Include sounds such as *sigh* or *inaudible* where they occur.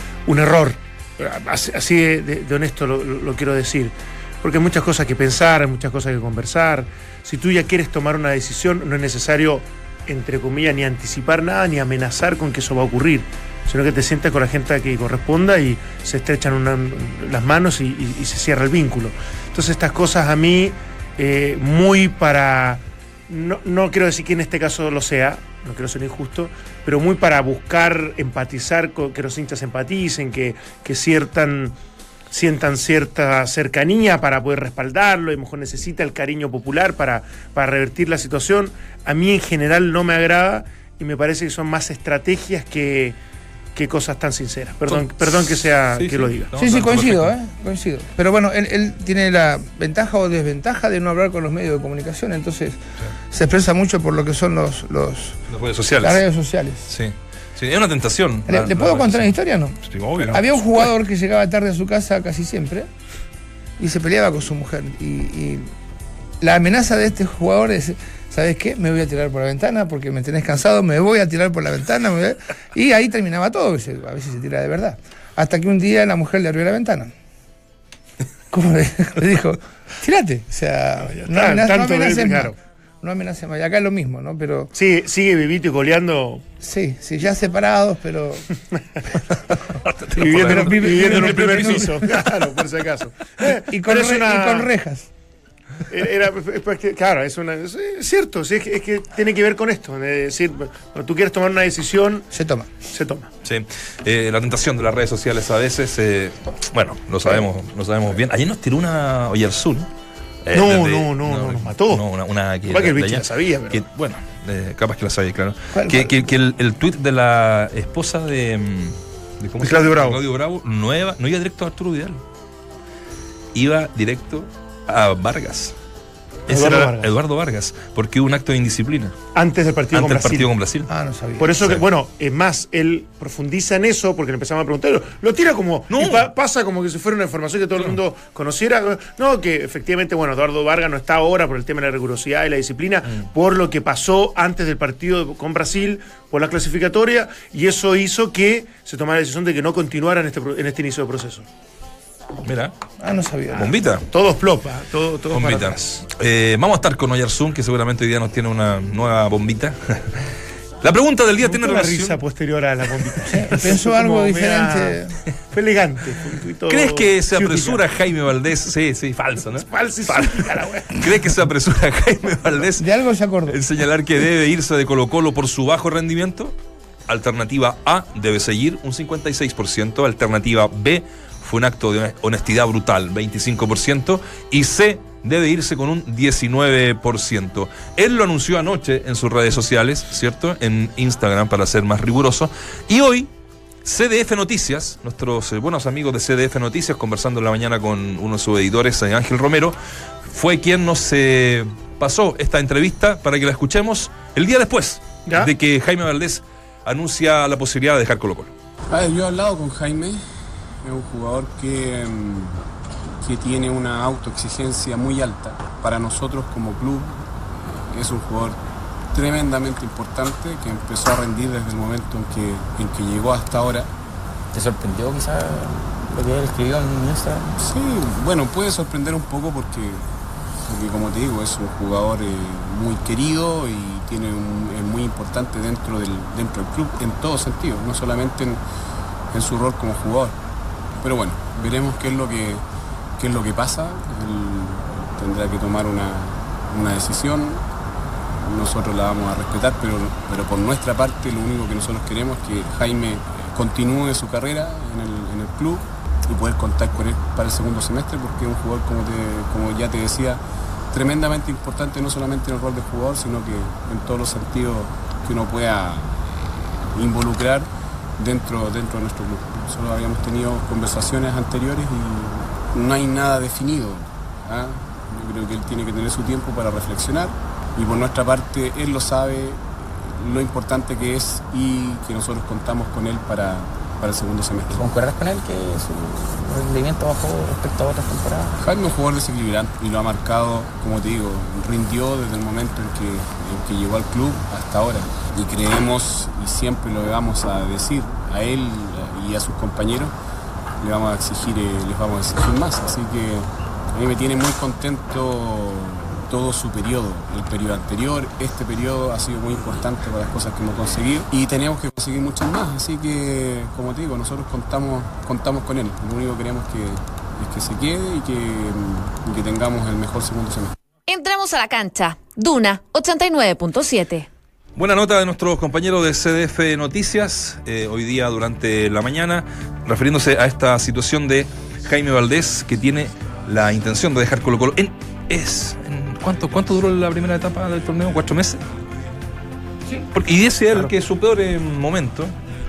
un error. Así, de, honesto lo- lo quiero decir. Porque hay muchas cosas que pensar, hay muchas cosas que conversar. Si tú ya quieres tomar una decisión, no es necesario, entre comillas, ni anticipar nada, ni amenazar con que eso va a ocurrir, sino que te sientas con la gente que corresponda y se estrechan las manos y, se cierra el vínculo. Entonces estas cosas a mí, eh, muy para, no, no quiero decir que en este caso lo sea, no quiero ser injusto, pero muy para buscar empatizar, que los hinchas empaticen, que, que ciertan, sientan cierta cercanía para poder respaldarlo, y a lo mejor necesita el cariño popular para, para revertir la situación. A mí en general no me agrada y me parece que son más estrategias que, que cosas tan sinceras. Perdón, perdón que sea Sí, que sí. lo diga. No, sí, sí, coincido. ¿eh? coincido. Pero bueno, él, él tiene la ventaja o desventaja de no hablar con los medios de comunicación, entonces se expresa mucho por lo que son los, los Las redes sociales. las redes sociales. Sí. Sí, es una tentación. ¿Le, la- le la puedo contar una social. historia no? Sí, obvio. Había un jugador que llegaba tarde a su casa casi siempre y se peleaba con su mujer. Y, y la amenaza de este jugador es, ¿sabes qué? Me voy a tirar por la ventana porque me tenés cansado, me voy a tirar por la ventana. me voy a-". Y ahí terminaba todo, a veces se tira de verdad. Hasta que un día la mujer le abrió la ventana. *laughs* ¿Cómo le, le dijo? Tirate. O sea, no, no tanto amenaces de- más. claro. No amenaces más. Y acá es lo mismo, ¿no? Pero Sí, sigue vivito y coleando, sí, sí, ya separados, pero *laughs* viviendo, en un- vive- viviendo en vive un primer piso. Claro, por si acaso. *laughs* Eh, y con, pero es re- una- y con rejas. Era, es porque, claro, es, una, es cierto, sí, es, que, es que tiene que ver con esto. Es decir, cuando tú quieres tomar una decisión, Se toma. se toma. Sí. Eh, la tentación de las redes sociales a veces, eh, bueno, lo sabemos, lo sabemos bien. Ayer nos tiró una Oyarzún. Eh, No, desde- no, no, no, nos mató. No, una, una que, Capaz que el de bicho allá, la sabía, pero- que, bueno, eh, capaz que la sabía, claro. ¿Cuál, que, cuál? que- que el, el tuit de la esposa de, mm, de, ¿cómo De? Claudio Bravo. Claudio Bravo no iba, no iba directo a Arturo Vidal. Iba directo a Vargas. Ese Eduardo era Vargas. Eduardo Vargas, porque hubo un acto de indisciplina Antes del partido con el Brasil. partido con Brasil. Ah, no sabía. Por eso Sí. que, bueno, es más, él profundiza en eso porque le empezamos a preguntar. Lo tira como. No. pa- pasa como que si fuera una información que todo el mundo conociera. No, que efectivamente, bueno, Eduardo Vargas no está ahora por el tema de la rigurosidad y la disciplina, Mm. por lo que pasó antes del partido con Brasil, por la clasificatoria, y eso hizo que se tomara la decisión de que no continuara en este, en este inicio de proceso. Mira, Ah, no sabía. bombita. Todos plopa, todo, todo para Bombita. Eh, vamos a estar con Oyarzún, que seguramente hoy día nos tiene una nueva bombita. *laughs* La pregunta del día tiene relación. risa posterior a la bombita. *laughs* *laughs* Pensó algo diferente. Fue elegante. ¿Crees que se apresura Jaime Valdés? Sí, sí, falso, ¿no? Falso wea. ¿Crees que se apresura Jaime Valdés De algo se acordó. en señalar que debe irse de Colo Colo por su bajo rendimiento? Alternativa A, debe seguir un 56%. Alternativa B, fue un acto de honestidad brutal, 25%. Y C, debe irse con un 19%. Él lo anunció anoche en sus redes sociales, ¿cierto? En Instagram, para ser más riguroso. Y hoy, CDF Noticias, nuestros eh, buenos amigos de CDF Noticias, conversando en la mañana con uno de sus editores, eh, Ángel Romero, fue quien nos eh, pasó esta entrevista para que la escuchemos el día después ¿Ya? de que Jaime Valdés anuncia la posibilidad de dejar Colo Colo. A ver, yo he hablado con Jaime, es un jugador que, mm, que tiene una autoexigencia muy alta. Para nosotros como club es un jugador tremendamente importante que empezó a rendir desde el momento en que, en que llegó hasta ahora. ¿Te sorprendió quizá lo que él escribió en Instagram? Sí, bueno, puede sorprender un poco porque, porque como te digo, es un jugador eh, muy querido y tiene un- es muy importante dentro del, dentro del club en todo sentido, no solamente en, en su rol como jugador. Pero bueno, veremos qué es lo que, qué es lo que pasa. Él tendrá que tomar una, una decisión. Nosotros la vamos a respetar, pero, pero por nuestra parte lo único que nosotros queremos es que Jaime continúe su carrera en el, en el club y poder contar con él para el segundo semestre porque es un jugador, como, te- como ya te decía, tremendamente importante no solamente en el rol de jugador, sino que en todos los sentidos que uno pueda involucrar dentro, dentro de nuestro club. Nosotros habíamos tenido conversaciones anteriores y no hay nada definido. ¿ah? Yo creo que él tiene que tener su tiempo para reflexionar y por nuestra parte él lo sabe lo importante que es y que nosotros contamos con él para, para el segundo semestre. ¿Concuerdas con él que su rendimiento bajó respecto a otras temporadas? Jaime es un jugador desequilibrante y lo ha marcado, como te digo, rindió desde el momento en que, en que llegó al club hasta ahora. Y creemos, y siempre lo vamos a decir a él y a sus compañeros, le vamos a exigir, eh, les vamos a exigir más. Así que a mí me tiene muy contento todo su periodo, el periodo anterior, este periodo ha sido muy importante para las cosas que hemos conseguido y teníamos que conseguir muchas más, así que como te digo, nosotros contamos, contamos con él, lo único que queremos que, es que se quede y que, y que tengamos el mejor segundo semestre. Entramos a la cancha. Duna 89.7. Buena nota de nuestros compañeros de CDF Noticias, eh, hoy día durante la mañana, refiriéndose a esta situación de Jaime Valdés, que tiene la intención de dejar Colo Colo. En, es, ¿cuánto, ¿Cuánto duró la primera etapa del torneo? ¿Cuatro meses? Porque, y dice él que es su peor eh, momento,